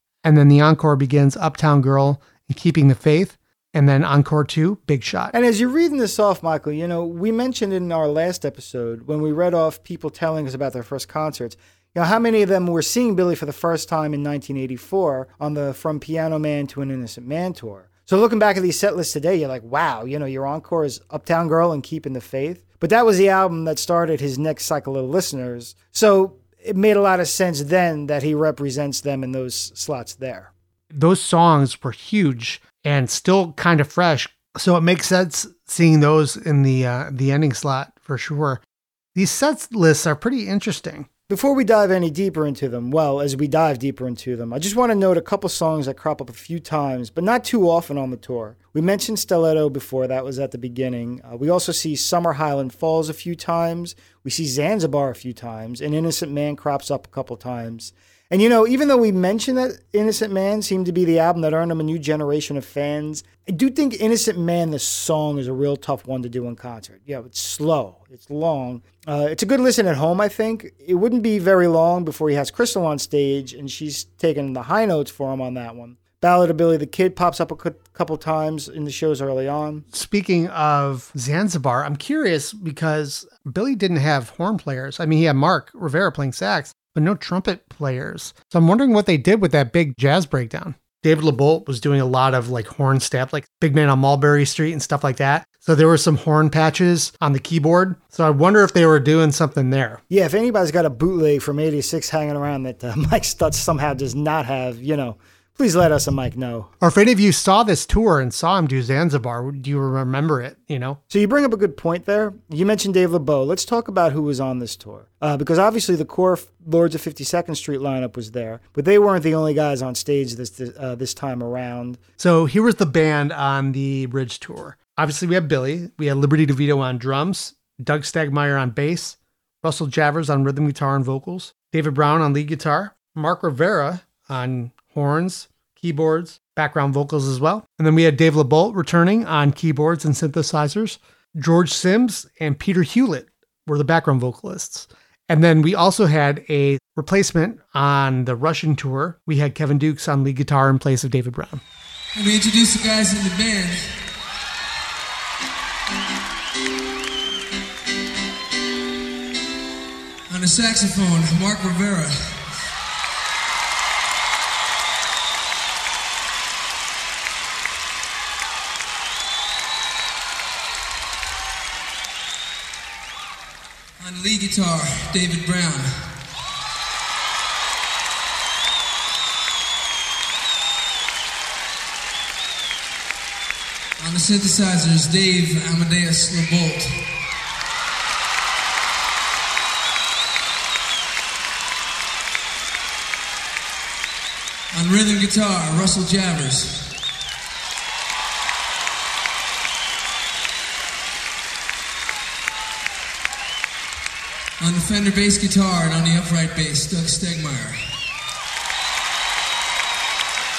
and then the encore begins Uptown Girl and Keeping the Faith. And then Encore 2, Big Shot. And as you're reading this off, Michael, you know, we mentioned in our last episode when we read off people telling us about their first concerts, you know, how many of them were seeing Billy for the first time in 1984 on the From Piano Man to an Innocent Man tour. So looking back at these set lists today, you're like, wow, you know, your encore is Uptown Girl and Keeping the Faith. But that was the album that started his next cycle of listeners. So it made a lot of sense then that he represents them in those slots there. Those songs were huge and still kind of fresh. So it makes sense seeing those in the uh, the ending slot for sure. These sets lists are pretty interesting. Before we dive any deeper into them, well, as we dive deeper into them, I just want to note a couple songs that crop up a few times, but not too often on the tour. We mentioned Stiletto before, that was at the beginning. Uh, we also see Summer Highland Falls a few times. We see Zanzibar a few times, and Innocent Man crops up a couple times. And you know, even though we mentioned that Innocent Man seemed to be the album that earned him a new generation of fans, I do think Innocent Man, the song, is a real tough one to do in concert. Yeah, it's slow, it's long. Uh, it's a good listen at home, I think. It wouldn't be very long before he has Crystal on stage, and she's taking the high notes for him on that one. Ballad of Billy the Kid pops up a couple times in the shows early on. Speaking of Zanzibar, I'm curious because Billy didn't have horn players. I mean, he had Mark Rivera playing sax, but no trumpet players. So I'm wondering what they did with that big jazz breakdown. David LeBolt was doing a lot of like horn stuff, like Big Man on Mulberry Street and stuff like that. So there were some horn patches on the keyboard. So I wonder if they were doing something there. Yeah, if anybody's got a bootleg from 86 hanging around that uh, Mike Stutz somehow does not have, you know, please let us and Mike know. Or if any of you saw this tour and saw him do Zanzibar, do you remember it? You know? So you bring up a good point there. You mentioned Dave LeBolt. Let's talk about who was on this tour. Uh, because obviously the core Lords of 52nd Street lineup was there, but they weren't the only guys on stage this uh, this time around. So here was the band on the Bridge tour. Obviously, we had Billy, we had Liberty DeVito on drums, Doug Stegmeyer on bass, Russell Javors on rhythm guitar and vocals, David Brown on lead guitar, Mark Rivera on horns, keyboards, background vocals as well. And then we had Dave LeBolt returning on keyboards and synthesizers. George Sims and Peter Hewlett were the background vocalists. And then we also had a replacement on the Russian tour. We had Kevin Dukes on lead guitar in place of David Brown. Let me introduce the guys in the band. On the saxophone, Mark Rivera. Lead guitar, David Brown. On the synthesizers, Dave Amadeus LeBolt. On rhythm guitar, Russell Javors. On the Fender bass guitar and on the upright bass, Doug Stegmeyer.